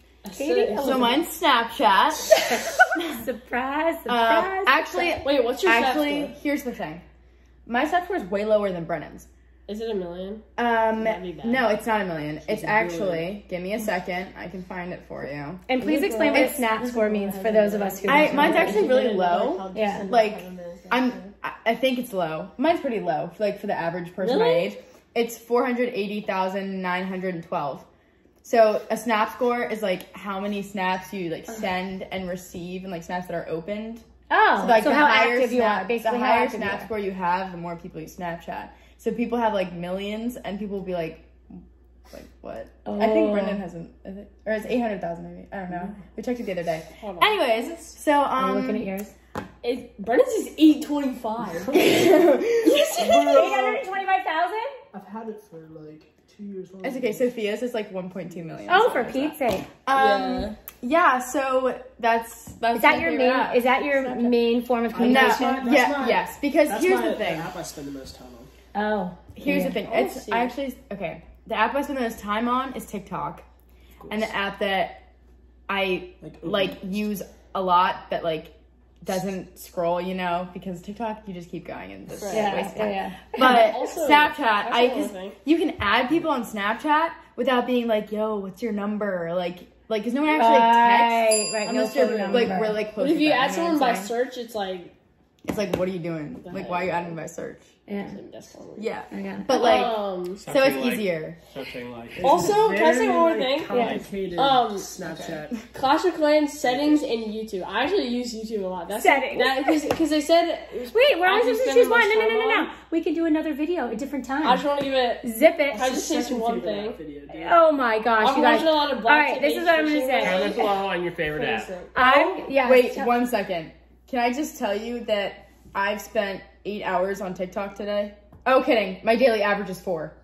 Katie, So- So mine's Snapchat. surprise, surprise. Uh, actually, Wait, what's your actually, stat here's the thing. My stat score is way lower than Brennan's. Is it a million? Um, That'd be bad. no, it's not a million. it's a actually. Give me a second. I can find it for you. and please explain what a It's- snap score means for those of us who. I don't mine's actually really low. Yeah. Like, I'm. I- I think it's low. Mine's pretty low, for, like for the average person my age. It's four hundred eighty thousand nine hundred twelve. So a snap score is like how many snaps you like send and receive, and like snaps that are opened. Oh, So so, like the how higher active you snap, are, basically the higher you snap score you have, the more people you Snapchat. So people have like millions, and people will be like, like what? I think Oh. Brennan hasn't, is it, or it's eight hundred thousand maybe. I don't know. We checked it the other day. Anyways, so I'm um, looking at yours. It, Brennan's is 825. Eight hundred twenty-five thousand. I've had it for like two years. long. it's okay. Sophia's is like one point two million. Oh, for Pete's sake! Um, yeah. So that's that's Is that your main? app. Is that your main form of communication? That's my- yeah. my- yes. Because That's here's my, the thing. The app I spend the most time on. Oh, Here's Yeah. the thing. I It's see I actually okay. The app I spend the most time on is TikTok, and the app that I Like, like use a lot that like doesn't scroll, you know, because TikTok you just keep going and just yeah, waste time. yeah. But Also- Snapchat, I cause you can add people on Snapchat without being like, "Yo, what's your number?" Like, like, cause no one actually like, texts Right, right. No unless phone you're number. like close. If you add someone by search, it's like It's like, what are you doing? Like, why are you adding me by search? Yeah. Yeah. I got it. But like, Um. so it's like- easier. Something like. Also, can I say one more like, thing? Complicated Um, Snapchat. Clash of Clans settings in YouTube. I actually use YouTube a lot. That's Settings. That because they said. Wait, we're only supposed to choose one. No, no, no, no, no. We can do another video at different time. I just want to give it. Zip it. I just say one thing? Video. Oh my gosh, I'm you guys. watching a lot of All right, this is what I'm gonna say. Comment below on your favorite app. I'm yeah. Wait, one second. Can I just tell you that I've spent eight hours on TikTok today? Oh, kidding. My daily average is four.